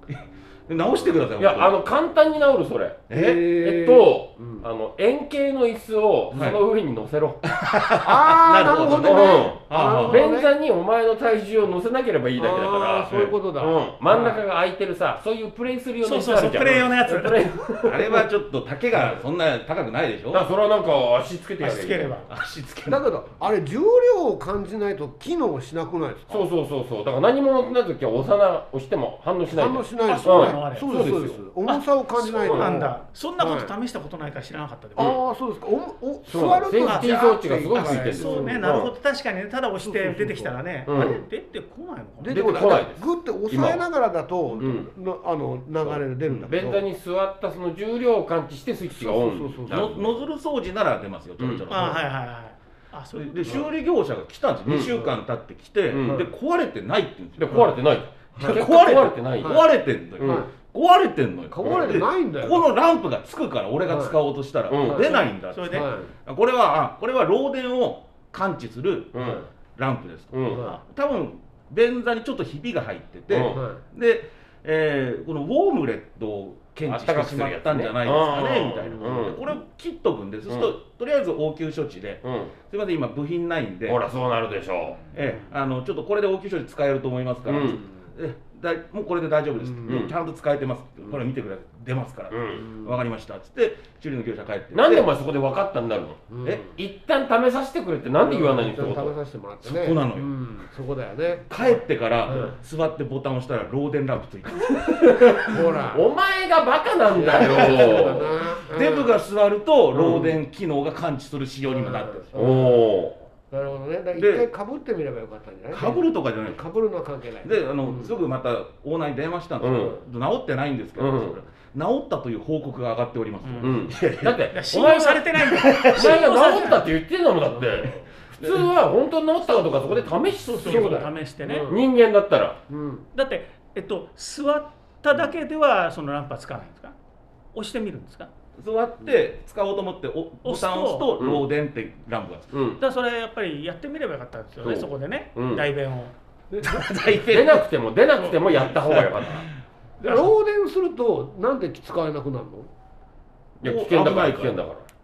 で直してくださいいやあ本の簡単に治るそれ当にえええっと、うんあの円形の椅子をはいその上に乗せろ、あーなるほどねなるほどね便座にお前の体重を乗せなければいいだけだあーかそういうことだら、うん、真ん中が空いてるさそういうプレイするようなそう椅子あそうそるうじプゃんレイ用のやつプレイあれはちょっと丈がそんな高くないでしだからょそれはなんか足つけてや足つければ足つけなだけどあれ重量を感じないと機能しなくないですかそうそうそうそうだから何も乗ってない時は押さな押しても反応しない反応ししないですあそうなよねのあれそうですそうですそう重さを感じないそとうなんだそんなこと試したことないから知らなかったでも、ああそうですかおおそうな座んるでとすセーフティー装置がすごいあついてるそうねなるほど確かにねただ押して出てきたらね、うんあれ出てこないのかな出てこ出てこなないいですグッて押さえながらだと、うんのあの流れで出るんだけ便ど座に座ったその重量を感知してスイッチがオンそうそうそうそうのノズル掃除なら出ますよちょろちょろ、あはいはいはいあそういうことで修理業者が来たんですよ、う2週ん間経って来て、うんで壊れてないって言うんですでよ、壊れてないいや結果壊れ壊れてない壊れてんのよ、うん壊れてんのよ壊れてないんだよでこのランプがつくから俺が使おうとしたら、うん出ないんだって、それではいこれはあこれは漏電を感知するうんランプですと、うんは多分便座にちょっとひびが入ってて、うんいはいで、えーこのウォームレットを検知してしまったんじゃないですかねみたいなことでうんこれを切っとくんです、そうするととりあえず応急処置でうんすいません今部品ないんでほらそうなるでしょええ、あのちょっとこれで応急処置使えると思いますから、うんえだいもうこれで大丈夫です、うんもうちゃんと使えてます、これ見てください出ますから、う、うん、わかりましたっつって修理の業者帰ってなんでお前そこで分かったんだろううんえ一旦試させてくれってなんで言わないのち一ょっと食言べさせてもらってねそこなのようんそこだよね帰ってから、うん座ってボタンを押したら漏電ランプついてる、ほらお前がバカなんだそうだ よなうんデブが座ると漏電機能が感知する仕様にもなってるんですよおおなるほどねだからで一回かぶってみればよかったんじゃないかぶるとかじゃないかぶるのは関係ないであの、うんすぐまたオーナーに電話したんですけど、治ってないんですけど、うん治ったという報告が上がっております、うんーうんだっていやお信前用がされてないんだよお前が治ったって言ってんだもんだって 普通は本当に治ったかとかそこで試しそうすそるよだう試してね、う人間だったらうんだってえっと座っただけではそのランプはつかないんですか押してみるんですか座って使おうと思っておボタンを押すとうん漏電ってランプがつく、うんだからそれやっぱりやってみればよかったんですよねそうそこでね、うん代弁を大変出なくても出なくてもやった方がよか ったで漏電するとなんで使えなくなるのいや危険だから危危な険いからだか